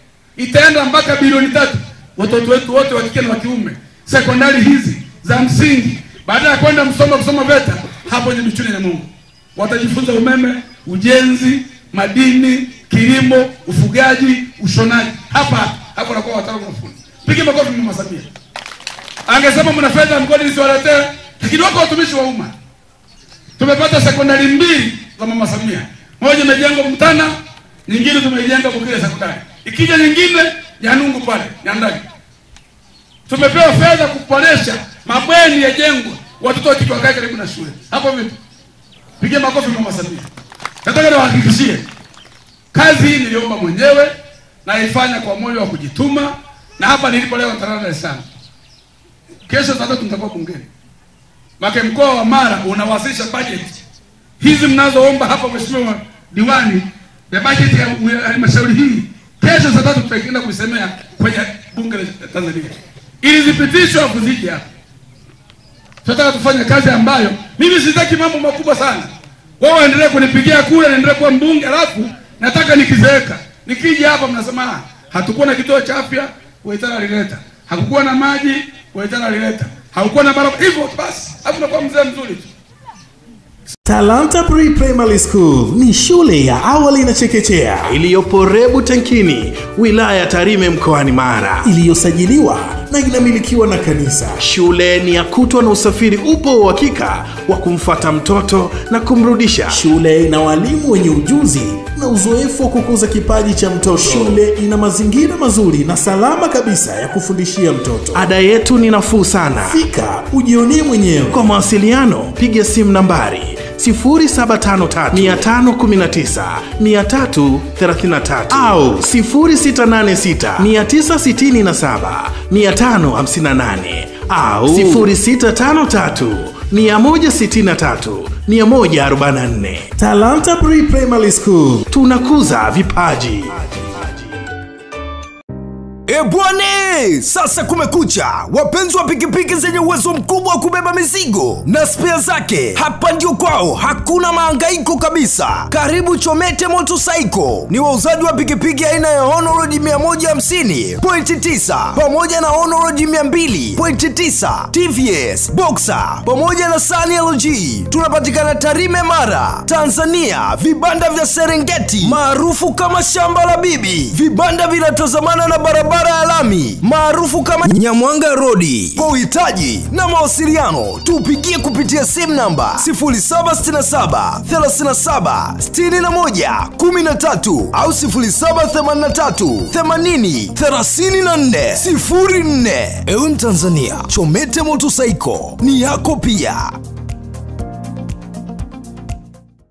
itaenda mpaka bilioni tatu. Watoto wetu wote wa kike na wa kiume sekondari hizi za msingi, baada ya kwenda Msoma kusoma VETA, hapo ni Michuni na Mungu watajifunza umeme, ujenzi, madini, kilimo, ufugaji, ushonaji. Hapa hapo nakuwa wataalamu wa Piga makofi mama Samia. Angesema mna fedha mgodi nisiwaletee, lakini wako watumishi wa umma. Tumepata sekondari mbili za mama Samia, moja imejengwa Mtana, nyingine tumeijenga Bukile sekondari, ikija nyingine ya Nungu pale ya ndani. Tumepewa fedha kuboresha mabweni yajengwe, watoto wa kike wakae karibu na shule. Hapo vipi? Piga makofi mama Samia. Nataka niwahakikishie kazi hii niliomba mwenyewe naifanya kwa moyo wa kujituma, na hapa nilipo leo nitalala Dar es Salaam. Kesho saa tatu nitakuwa bungeni. Make mkoa wa Mara unawasilisha bajeti hizi mnazoomba hapa, mheshimiwa diwani, ya bajeti ya halmashauri hii. Kesho saa tatu tutaenda kuisemea kwenye bunge la Tanzania ili zipitishwe au zije hapa. Tunataka tufanye kazi ambayo mimi sitaki mambo makubwa sana. Wao waendelee kunipigia kura, naendelee kuwa mbunge, alafu nataka nikizeeka nikija hapa mnasema ah, hatukuwa na kituo cha afya, Waitara alileta. Hakukuwa na maji, Waitara alileta. Hakukuwa na barabara, hivyo basi, alafu nakuwa mzee mzuri tu. Talanta Pre Primary School ni shule ya awali na chekechea iliyopo Rebu Tankini, wilaya ya Tarime mkoani Mara. iliyosajiliwa na inamilikiwa na kanisa. Shule ni ya kutwa na usafiri upo uhakika wa kumfata mtoto na kumrudisha. Shule ina walimu wenye ujuzi na uzoefu wa kukuza kipaji cha mtoto. Shule ina mazingira mazuri na salama kabisa ya kufundishia mtoto. Ada yetu ni nafuu sana. Fika ujionee mwenyewe. Kwa mawasiliano piga simu nambari 0753519333 au 0686967558 au 0653163144. Talanta Pre Primary School. Tunakuza vipaji. E sasa kumekucha, wapenzi wa pikipiki zenye uwezo mkubwa wa kubeba mizigo na spia zake, hapa ndio kwao, hakuna maangaiko kabisa. Karibu Chomete Motorcycle, ni wauzaji wa pikipiki aina ya Honoroad 150 pointi 9 pamoja na Honoroad 200 pointi 9, TVS, Boxer. Pamoja na Sunny LG. Tunapatikana Tarime, Mara, Tanzania, vibanda vya Serengeti. Maarufu kama shamba la bibi. Vibanda vinatazamana na barabara ya lami maarufu kama Nyamwanga Rodi. Kwa uhitaji na mawasiliano, tupigie kupitia simu namba 0767 37 61 13 au 0783 80 34 04. Ewe Mtanzania, Chomete Motorcycle ni yako pia.